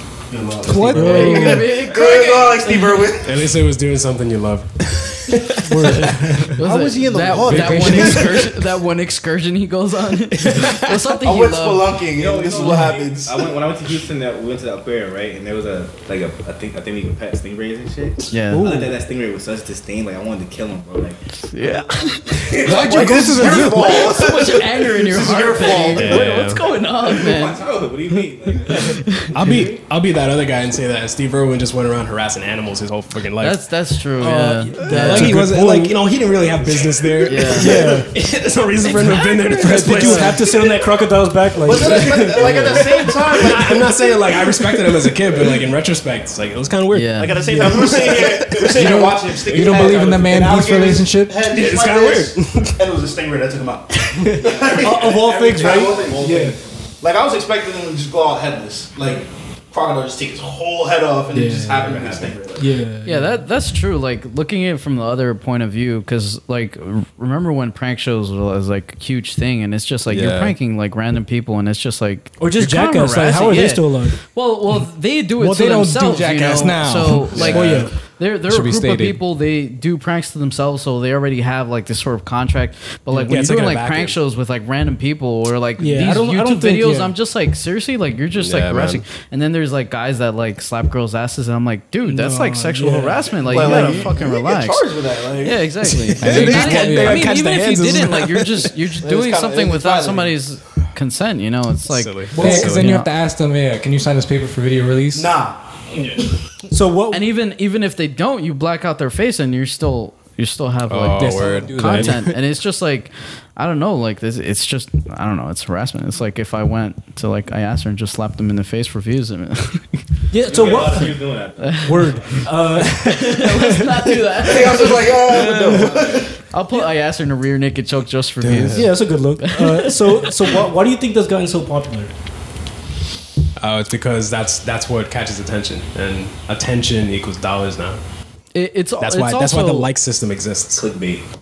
Good luck. What? Steve Irwin. the- It's gonna Good luck, Steve Irwin. At least it was doing something you love. be- was it was he in the that, water? that one excursion? That one excursion he goes on. Well, something I he went loved. spelunking, Yo, and this you is know what happens. I went, when I went to Houston, that we went to the aquarium, right? And there was a like a I think I think we could pet stingrays and shit. Yeah. I looked at that stingray with such disdain, like I wanted to kill him, bro. Like Yeah. Why'd you go to the zoo? so much anger in your heart. man. fault. What- what's going on, my man? childhood. What do you mean? Like, I'll be I'll be that other guy and say that Steve Irwin just went around harassing animals his whole freaking life. That's that's true. Uh, yeah. like he wasn't like you know he didn't really have business there. Yeah. Yeah. There's no reason for him to have been there in the first Did place. you have to sit on that crocodile's back? Like, like at the same time, like, I, am not saying like I respected him as a kid, but like in retrospect, it's like it was kind of weird. yeah. like at the same time, we were sitting here, we were sitting here watching him. You don't believe in the man beast relationship? Head, It's just like kinda this, And it was a stingray that took him out. of all things, Every right? time, all things. Like I was expecting him to just go out headless, like crocodile just take his whole head off, and it just happened to be a stingray. Like, Yeah. Yeah, that that's true. Like looking at it from the other point of view, because like r- remember when prank shows was like a huge thing, and it's just like you're Yeah. pranking like random people, and it's just like Or just you're kinda jackass. Like, how are harassing- they yeah. still alive? Well, well, they do it Well, to they don't do themselves. you jackass know? now. So like, Well, yeah. they're they're a Should be group of stated. people. They do pranks to themselves, so they already have like this sort of contract. But like when Yeah, you're it's doing like like in a prank vacuum. shows with like random people or like Yeah, I these don't- I YouTube don't think- videos, yeah. I'm just like seriously, like you're just Yeah, like harassing. man. And then there's like guys that like slap girls' asses, and I'm like, dude, that's No, like sexual yeah. harassment. Like, Like, you gotta you- fucking you get relax. charged with that, like- Yeah, exactly. they just I get- mean, they I mean, catch even the if you hands. didn't, like you're just you're just doing kinda- something it's without violating. somebody's consent. You know, it's like Silly. Well, because then you Yeah. have to ask them, yeah, can you sign this paper for video release? Nah, So what? and even even if they don't, you black out their face, and you're still you still have like Yes, oh, I word. do that. content, and it's just like I don't know, like this. It's just I don't know. It's harassment. It's like if I went to like I asked her and just slapped them in the face for views. I mean, Yeah. So a lot of what? people doing that. Word. Uh, let's not do that. I was just like, oh, no. I'll put I asked her in a rear naked choke just for views. yeah, that's a good look. Uh, so, so why, why do you think that's gotten so popular? Oh, it's because that's that's what catches attention, and attention equals dollars now. It, it's it's That's why that's why the also- like system exists. clickbait.